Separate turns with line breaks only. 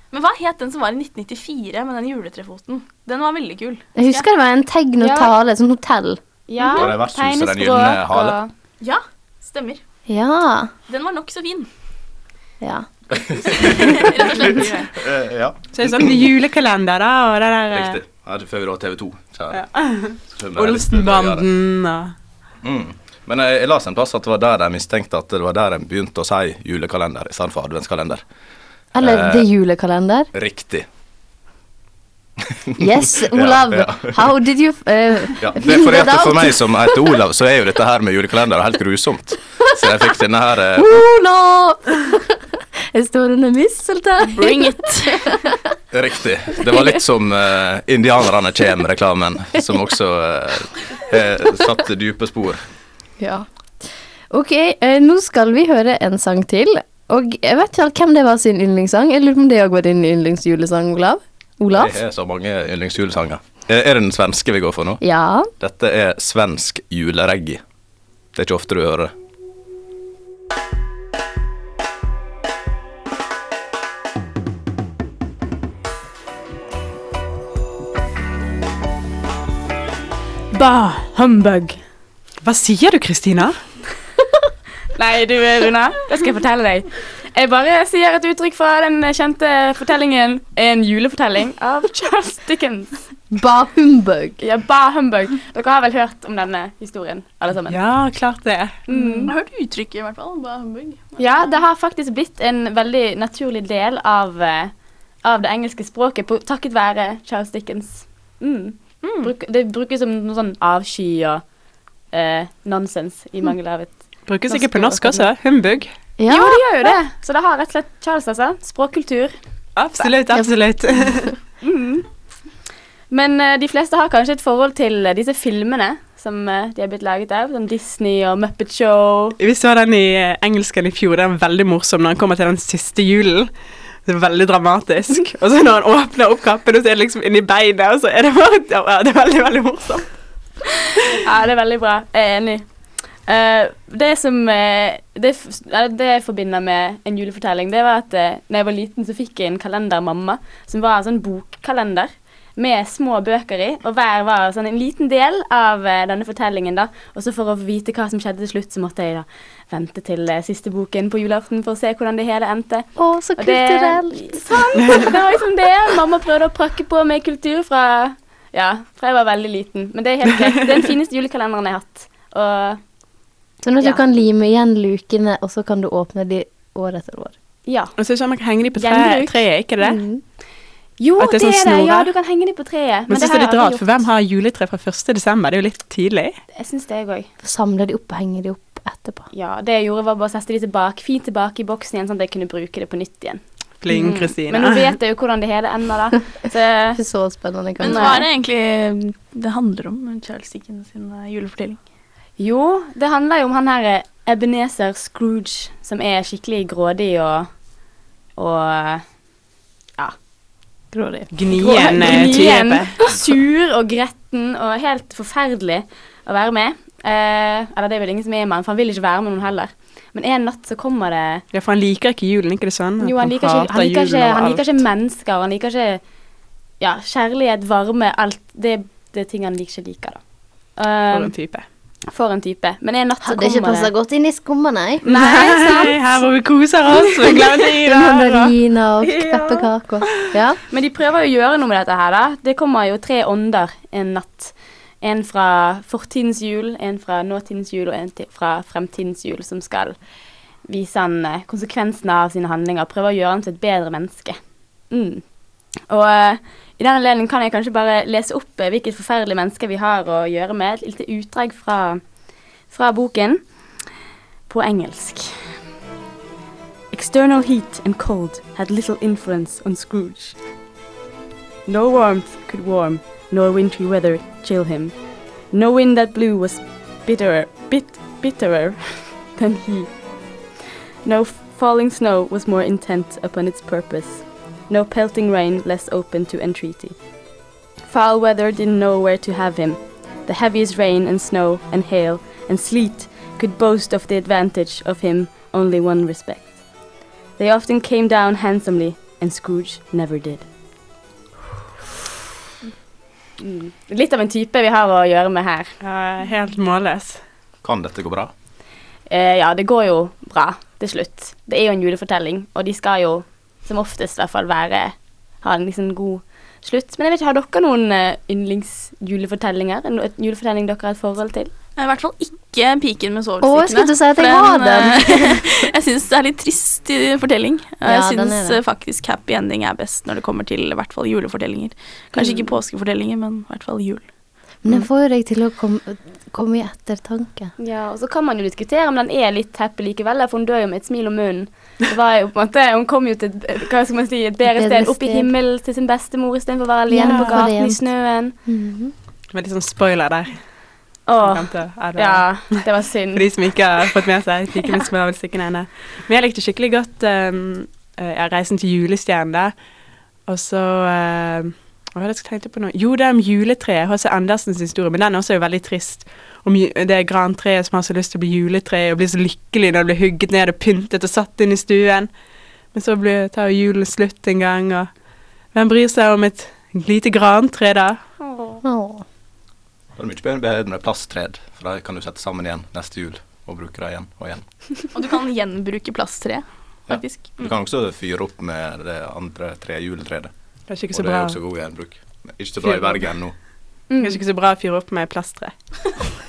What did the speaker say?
Men hva het den som var i 1994 med den juletrefoten? Den var veldig kul.
Jeg husker det var en tegn og
Ja.
sånn hotell.
Ja,
Var det vertshuset Den gylne hale?
og
Ja, stemmer.
Ja.
Den var nokså fin.
ja.
Rett og slett.
Eh, ja,
Så det er sånn julekalender, da, og det der eh,
riktig. Ja, det før vi da TV 2.
Ja.
Så vi er litt større.
Olsenbanden og
Mm. Men jeg, jeg las en plass at det var der de mistenkte at det var der de begynte å si julekalender istedenfor adventskalender.
Eller
Eh.
The Julekalender.
Riktig.
Yes, Olav.
Ja, ja.
How did you uh,
Ja, det er fordi at for meg som heter Olav, så er jo dette her med julekalender helt grusomt. Så jeg fikk denne her uh,
Olav! Jeg står under misteltein.
Bring it.
Riktig. Det var litt som uh, Indianerne kjem-reklamen, som også uh, satte dype spor.
Ja. Ok, eh, nå skal vi høre en sang til. Og jeg vet ikke hvem det var sin yndlingssang. Jeg lurer på om det òg var din yndlingsjulesang, Olav? Olav?
Jeg har så mange yndlingsjulesanger. Er er det den svenske vi går for nå?
Ja.
Dette er svensk julereggae. Det er ikke ofte du hører det.
Bah, humbug. Hva sier du, Kristina?
Nei, du Runa, det skal jeg fortelle deg. Jeg bare sier et uttrykk fra den kjente fortellingen En julefortelling av Charles Dickens.
Ba humbug.
Ja, Ba humbug. Dere har vel hørt om denne historien, alle sammen?
Ja, klart det.
Mm.
Jeg har hørt uttrykket, i hvert fall. Bar humbug.
Ja, det har faktisk blitt en veldig naturlig del av, eh, av det engelske språket på, takket være Charles Dickens. Mm. Bruk, det brukes som noe sånn avsky og eh, nonsens i mangel av et
Brukes ikke på norsk også. Humbug.
Ja.
Jo, det gjør jo det. Så det har rett og slett Charles, altså. Språkkultur.
Absolutt, absolutt.
Men uh, de fleste har kanskje et forhold til uh, disse filmene som uh, de har blitt laget av, som Disney og Muppet Show.
Vi så den i engelsken i fjor. Den er veldig morsom når han kommer til den siste julen. Det er veldig dramatisk. Og så når han åpner opp kappen, og så er det liksom inni beinet, og så er det bare ja, Det er veldig, veldig morsomt.
Ja, det er veldig bra. Jeg er enig. Eh, det som uh, det, det jeg forbinder med en julefortelling, det var at uh, når jeg var liten, så fikk jeg en kalender av mamma, som var en sånn bokkalender med små bøker i, og hver var sånn en liten del av eh, denne fortellingen. da. Og så for å vite hva som skjedde til slutt, så måtte jeg da vente til eh, siste boken på julaften for å se hvordan det hele endte.
Å, så
Og det-
kulturelt.
Sant! Det var liksom det. Mamma prøvde å prakke på med kultur fra ja, fra jeg var veldig liten. Men det er helt greit. Det er den fineste julekalenderen jeg har hatt. Og
Sånn at
Ja.
du kan lime igjen lukene, og så kan du åpne de år etter år.
ja.
Og så er sånn man kan henge de på tre, treet, ikke det?
Mm.
Jo, det
det
er
sånn
det. Ja, du kan henge de på treet.
Men,
det
synes
har
det er litt rart, for hvem har juletre fra 1. desember? Det er jo litt tidlig.
Jeg syns det, jeg òg.
Samle de opp og henge de opp etterpå.
Ja, det jeg gjorde, var bare å sette de tilbake, fint tilbake i boksen igjen, sånn at jeg kunne bruke det på nytt igjen.
Pling,
Mm. Men nå vet jeg jo hvordan det hele ender, da. Så
Ikke så spennende,
Men hva er det egentlig det handler om, Charles Dickens sin julefortelling?
Jo, det handler jo om han her eh, Ebenezer Scrooge, som er skikkelig grådig og og
Grådig.
Gnien eh,
Gnien,
type.
sur og gretten og helt forferdelig å være med. Eh, eller det er vel ingen som er med han, for han vil ikke være med noen heller. Men en natt så kommer det
Ja, for han liker ikke julen, ikke det sånn?
Jo, han liker ikke, han liker ikke, han liker ikke mennesker. Han liker ikke ja, kjærlighet, varme, alt. Det, det er ting han ikke liker, da.
For
Eh,
en type.
For en type. Men en natt så
Hadde ikke
kommer
passa
det
godt inn i skumma, nei.
Nei, sant?
Her hvor vi koser oss med glemte
Mandariner og
Ja.
pepperkaker. Ja.
Men de prøver jo å gjøre noe med dette her, da. Det kommer jo tre ånder en natt. En fra fortidens jul, en fra nåtidens jul og en fra fremtidens jul, som skal vise han eh, konsekvensene av sine handlinger. Prøve å gjøre han til et bedre menneske. Mm. Og eh, i den anledning kan jeg kanskje bare lese opp eh, hvilket forferdelig menneske vi har å gjøre med. Et lite utdrag fra, fra boken på engelsk. External heat and cold had little influence on Scrooge. No warmth could warm, nor wintry weather chill him. No wind that blew was bitterer, bit, bitterer than he. No falling snow was more intent upon its purpose. No pelting rain less open to entreaty. Foul weather didn't know where to have him. The heaviest rain and snow and hail and sleet could boast of the advantage of him only one respect. They often came down handsomely, and Scrooge never did. Mm. Litt av en type vi har å gjøre med her.
Ja, helt målløs.
Kan dette gå bra?
Uh, ja, det går jo bra til slutt. Det er jo en julefortelling, og de skal jo som oftest i hvert fall være ha en liksom god slutt. Men jeg vet ikke, har dere noen eh, yndlingsjulefortellinger? En julefortelling dere har et forhold til?
I hvert fall ikke Piken med
Å, jeg skulle
svovelstikkene.
si at jeg har den.
eh, jeg syns det er litt trist i fortelling. Og
Ja,
jeg syns eh, faktisk happy ending er best når det kommer til i hvert fall julefortellinger. Kanskje
Mm.
ikke påskefortellinger, men i hvert fall jul.
Men den får jo deg til å komme, komme i ettertanke.
Ja, og så kan man jo diskutere om den er litt happy likevel, for hun dør jo med et smil om munnen. Det var jo på en måte, Hun kom jo til hva skal man si, et bedre
Bedre
sted, opp i himmelen til sin bestemor istedenfor å være alene
Ja,
på gaten i
fortjent.
snøen.
Med
Veldig sånn spoiler der.
Åh,
det-
ja, det var synd.
For de som ikke har fått med seg smavelstikkene ennå. Men jeg likte skikkelig godt um, uh, ja, Reisen til julestjernen der. Og så eh, Hva var jeg tenkte på nå? Jo, det er om juletreet. H.C. Andersens historie. Men den er også jo veldig trist. Om det grantreet som har så lyst til å bli juletre, og blir så lykkelig når det blir hugget ned og pyntet og satt inn i stuen. Men så blir, tar jo julen slutt en gang, og hvem bryr seg om et lite grantre da?
Åh.
Det er mye bedre- med plasttred, for da kan du sette sammen igjen neste jul og bruke det igjen og igjen.
Og du kan gjenbruke plasttre, faktisk.
Du kan også fyre opp med det andre trejuletreet.
Det er ikke
Og
så
det er
bra.
også god gjenbruk. Ikke så bra i Bergen nå.
Mm.
Det er ikke så bra å fyre opp med plasttre.